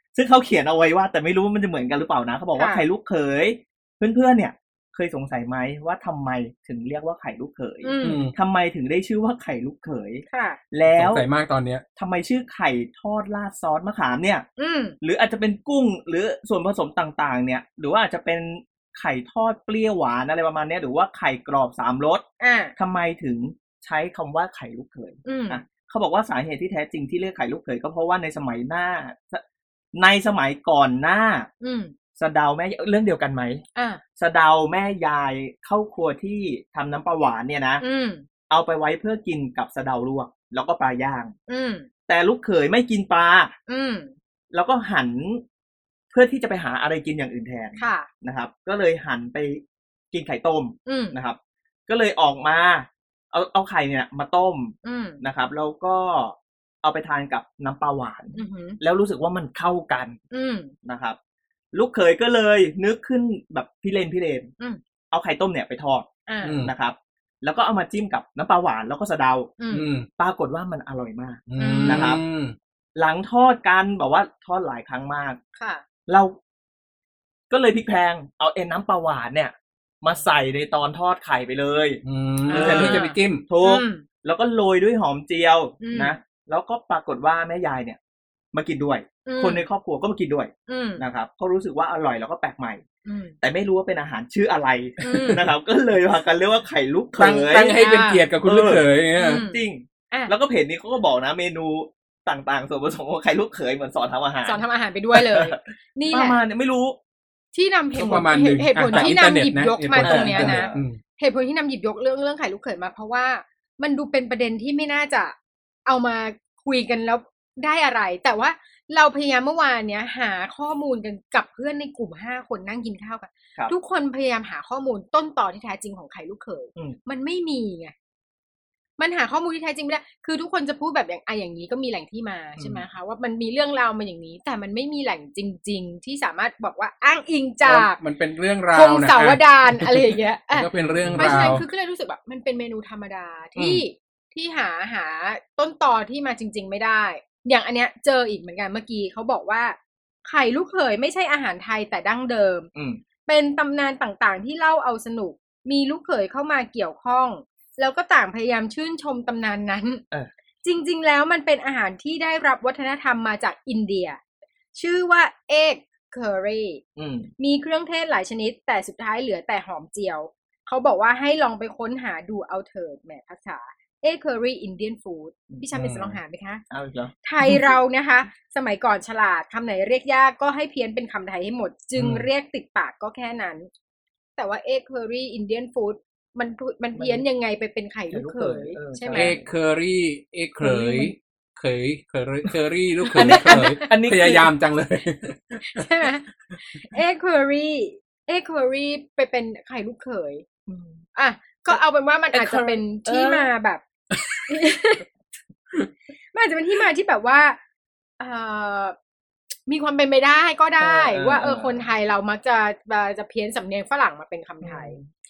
ซึ่งเขาเขียนเอาไว้ว่า แต่ไม่รู้ว่ามันจะเหมือนกันหรือเปล่านะเขาบอกว่า ค่ะ ไข่ลูกเขย เพื่อนๆเนี่ย เคยสงสัยไหมว่าทำไมถึงเรียกว่าไข่ลูกเขย อืม ทำไมถึงได้ชื่อว่าไข่ลูกเขย ค่ะ ส แล้ ง ว สัยมากตอนเนี้ย ทำไมชื่อไข่ทอดราดซอสมะขามเนี่ย อืม หรืออาจจะเป็นกุ้งหรือส่วนผสมต่างๆ เนี่ย หรือว่าอาจจะเป็นไข่ทอดเปรี้ยวหวานอะไรประมาณเนี้ยหรือว่าไข่กรอบสามรส อ่า ทำไมถึงใช้คำว่าไข่ลูกเขย อืม อ่ะ เขาบอกว่าสาเหตุที่แท้จริงที่เรียกไข่ลูกเขยก็เพราะว่าในสมัยหน้า ในสมัยก่อนหน้า อืม สะเดาแม่เรื่องเดียวกันไหม อ่า สะเดาแม่ยายเข้าครัวที่ทำน้ำปลาหวานเนี่ยนะ อืม เอาไปไว้เพื่อกินกับสะเดาลวกแล้วก็ปลาย่าง อืม แต่ลูกเขยไม่กินปลา อืม แล้วก็หันเพื่อที่จะไปหาอะไรกินอย่างอื่นแทน ค่ะ นะครับ ก็เลยหันไปกินไข่ต้ม อืม นะครับ ก็เลยออกมาเอาเอาไข่เนี่ย มาต้ม อืม นะครับ แล้วก็เอาไปทานกับน้ำปลาหวาน อืมหือ แล้วรู้สึกว่ามันเข้ากัน อืม นะครับ ลูกเขยก็เลยนึกขึ้นแบบพิเรนพิเรน อืม เอาไข่ต้มเนี่ยไปทอด อ่า อืม นะครับ แล้วก็เอามาจิ้มกับน้ำปลาหวานแล้วก็สะเดา อืม อืม ปรากฏว่ามันอร่อยมาก อืม นะครับ หลังทอดกันแบบว่าทอดหลายครั้งมาก ค่ะ เราก็เลยพลิกแพลงเอาเอ็นน้ำปลาหวานเนี่ย มาใส่ในตอนทอดไข่ไปเลย อืม อ่า แต่นี่จะไปจิ้ม ถูก อืม แล้วก็โรยด้วยหอมเจียว อืม นะแล้วก็ปรากฏว่าแม่ยายเนี่ย มากินด้วย อืม คนในครอบครัวก็มากินด้วย อืม นะครับก็รู้สึกว่าอร่อยแล้วก็แปลกใหม่ อืม แต่ไม่รู้ว่าเป็นอาหารชื่ออะไร อืม นะครับ ก็เลยพากันเรียกว่าไข่ลูกเข ตั้ง ย ตั้งให้เป็นเกียรติกับคุณ เออ ลูกเขยอย่างเงี้ย อืม จริง อ่ะ แล้วก็เพจนี้เขาก็บอกนะเมนูต่างๆ ส่วนผสมของไข่ลูกเขยเหมือนสอนทำอาหาร สอนทำอาหารไปด้วยเลย นี่ ป แห ระ ละ มาณเนี่ยไม่รู้ ที่นำเห ก็ ตุผ ป ล ระมาณหนึ่ง เหตุผล อ่ะจาก ที่ อินเทอร์ นำ เน็ต หยิบ นะ ยกเหมาตุผล ตรงเนี้ย จากอิเทอร์เต นะ อืม เหตุผลที่นำหยิบยกเรื่องเรื่องไข่ลูกเขยมา เพราะว่ามันดูเป็นประเด็นที่ไม่น่าจะเอามาคุยกันแล้วได้อะไร แต่ว่าเราพยายามเมื่อวานเนี้ย หาข้อมูลกันกับเพื่อนในกลุ่มห้าคนนั่งกินข้าวกัน ครับ ทุกคนพยายามหาข้อมูลต้นต่อที่แท้จริงของไข่ลูกเขย อืม มันไม่มีไงมันหาข้อมูลที่แท้จริงไม่ได้คือทุกคนจะพูดแบบอย่างอะอย่างนี้ก็มีแหล่งที่มาใช่ไหมคะว่ามันมีเรื่องราวมาอย่างนี้ แต่มันไม่มีแหล่งจริง ๆ ที่สามารถบอกว่าอ้างอิงจาก มันเป็นเรื่องราว พงศาว นะ ดารอะไรอย่างเงี้ย มั อ่ะ นก็เป็นเรื่อง เพราะฉะ รา นั้ วน คือก็เลยรู้สึกแบบมันเป็นเมนูธรรมดาที่ที่หาหาต้นตอที่มาจริง ๆ ไม่ได้ อย่างอันเนี้ยเจออีกเหมือนกันเมื่อกี้เขาบอกว่า ไข่ลูกเขยไม่ใช่อาหารไทยแต่ดั้งเดิม อืม เป็นตำนานต่างๆ ที่เล่าเอาสนุก มีลูกเขยเข้ามาเกี่ยวข้อง แล้วก็ต่างพยายามชื่นชมตำนานนั้น เออ จริง ๆ แล้วมันเป็นอาหารที่ได้รับวัฒนธรรมมาจากอินเดีย ชื่อว่าเอ็กเคอรี่ อืม มีเครื่องเทศหลายชนิด แต่สุดท้ายเหลือแต่หอมเจียว เขาบอกว่าให้ลองไปค้นหาดูเอาเถิดแหมภาษาเอเคอรี่อินเดียนฟู้ดพี่ชามเป็นสลองหาไหมคะ เอาอีกแล้ว ไทยเรานะคะ สมัยก่อนฉลาดคำไหนเรียกยากก็ให้เพี้ยนเป็นคำไทยให้หมด จึง อืม เรียกติดปากก็แค่นั้น แต่ว่าเอเคอรี่อินเดียนฟู้ดมันพูดมันเพี้ยนยังไงไปเป็นไข่ลูกเขยใช่ไหม เอกเคอรี่เอกเคยเคยเคอรี่เคอรี่ลูกเขยเคย อันนี้ พ คือ ยายามจังเลย ใช่ไหมเอเคอรี่เอเคอรี่ไปเป็นไข่ลูกเขย อ่ะก็เอาเป็นว่ามันอาจจะ Occur- เป็นที่ เออ มาแบบ มันอาจจะเป็นที่มาที่แบบว่าเอ่อมีความเป็นไปได้ก็ได้ ว่าเออคนไทยเรามักจะจะจะเพี้ยนสำเนียงฝรั่งมาเป็นคำไทย